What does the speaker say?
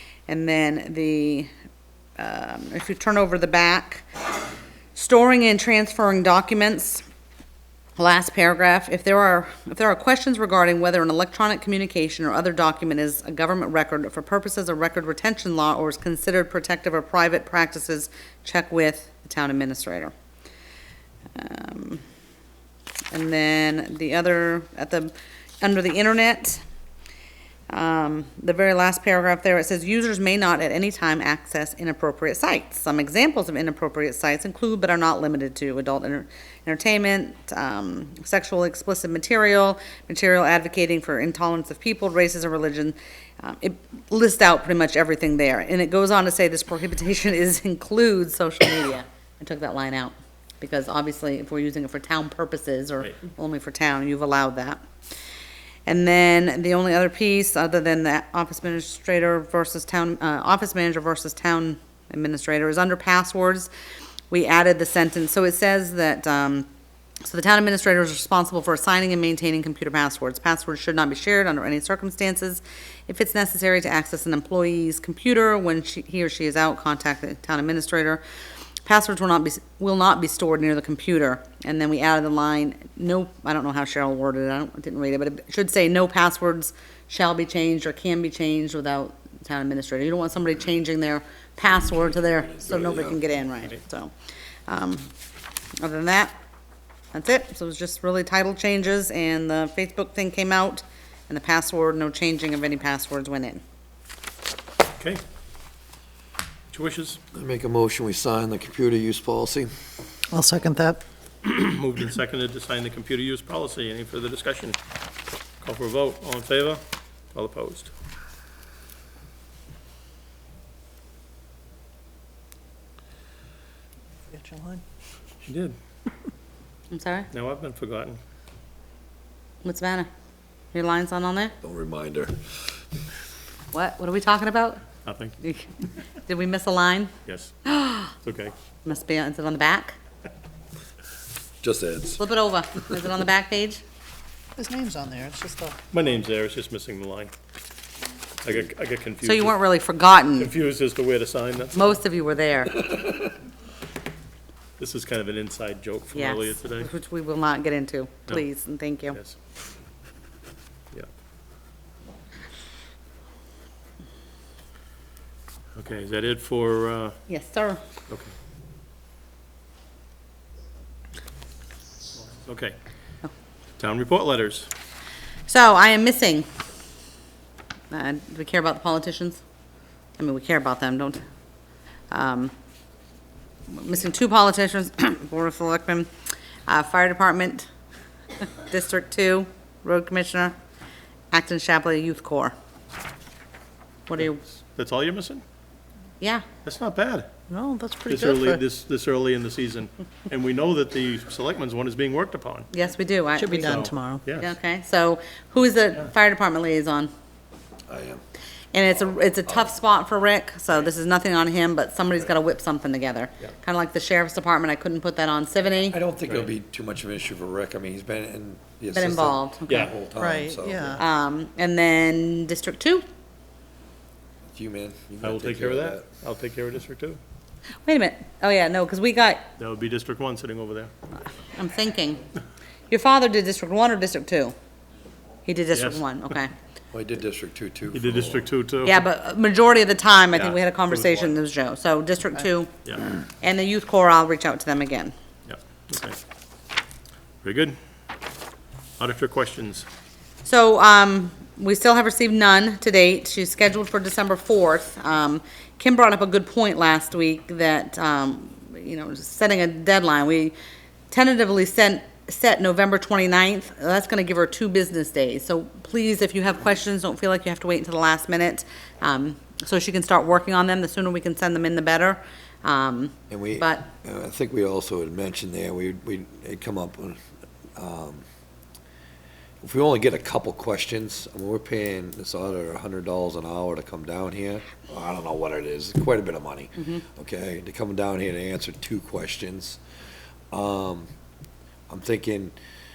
And then the, um, if you turn over the back, storing and transferring documents, last paragraph, if there are, if there are questions regarding whether an electronic communication or other document is a government record for purposes of record retention law or is considered protective or private practices, check with the town administrator. Um, And then the other, at the, under the internet, um, the very last paragraph there, it says, users may not at any time access inappropriate sites. Some examples of inappropriate sites include but are not limited to adult enter- entertainment, um, sexual explicit material, material advocating for intolerance of people, races, or religion. Um, it lists out pretty much everything there, and it goes on to say this prohibition is includes social media. I took that line out because obviously, if we're using it for town purposes or Right. only for town, you've allowed that. And then the only other piece, other than the office administrator versus town, uh, office manager versus town administrator, is under passwords. We added the sentence, so it says that, um, so the town administrator is responsible for assigning and maintaining computer passwords. Passwords should not be shared under any circumstances. If it's necessary to access an employee's computer when she, he or she is out, contact the town administrator. Passwords will not be, will not be stored near the computer. And then we added the line, no, I don't know how Cheryl worded it, I don't, didn't read it, but it should say, no passwords shall be changed or can be changed without town administrator. You don't want somebody changing their password to their, so nobody can get in, right? So, um, other than that, that's it. So it was just really title changes and the Facebook thing came out and the password, no changing of any passwords went in. Okay. Two wishes, I make a motion, we sign the computer use policy. I'll second that. moved and seconded to sign the computer use policy. Any further discussion? Call for a vote. All in favor? All opposed? She did. I'm sorry? Now I've been forgotten. What's the matter? Your line's not on there? Don't remind her. What? What are we talking about? Nothing. Did we miss a line? Ah, Yes. It's okay. Must be, is it on the back? Just adds. Flip it over. Is it on the back page? His name's on there, it's just the. My name's there. It's just missing the line. I got, I got confused. So you weren't really forgotten. Confused as to where to sign. That's, Most of you were there, this is kind of an inside joke from earlier yes. today. Which we will not get into, please, and thank you. Yes. Yeah. Okay, is that it for, uh, Yes, sir. okay. Okay. Town report letters. So I am missing. Uh, do we care about the politicians? I mean, we care about them, don't, um, missing two politicians, Board of Selectmen, uh, Fire Department, District Two, Road Commissioner, Acton Chapley Youth Corps. What do you, That's all you're missing? yeah, That's not bad. No, that's pretty This good early, for, this, this early in the season. And we know that the selectmen's one is being worked upon. yes, we do. I- should be we- done So, tomorrow. Yes. Okay, so who is the Fire Department liaison? I am. And it's a, it's a Oh. tough spot for Rick, so this is nothing on him, but somebody's gotta whip something together. Yeah. Kinda like the sheriff's department, I couldn't put that on Sivany, I don't think it'll be too much of an issue for Rick. I mean, he's been in. the been assistant involved. The Yeah. whole time, Right, so. yeah. Um, and then District Two, It's You, man. You I gotta will take care of that. I'll take care of District Two. wait a minute, oh yeah, no, cause we got, That would be District One sitting over there. I'm thinking, your father did District One or District Two? He did District Yes. One, okay. Well, he did District Two, too. He did District Two, too. Yeah, but uh, majority of the time, I think Yeah, we had a it was conversation, one. it was Joe, so District Two, Yeah, and the youth corps, I'll reach out to them again. yeah, okay. Very good. Auditor questions? So, um, we still have received none to date. She's scheduled for December fourth. Um, Kim brought up a good point last week that, um, you know, setting a deadline, we tentatively sent, set November 29th. That's gonna give her two business days. So please, if you have questions, don't feel like you have to wait until the last minute. Um, so she can start working on them. The sooner we can send them in, the better. Um, And we, But- uh, I think we also had mentioned there, we, we had come up with, um, if we only get a couple questions, I mean, we're paying this auditor a hundred dollars an hour to come down here. I don't know what it is, quite a bit of money, okay, to come down here to answer two questions. Um, I'm thinking,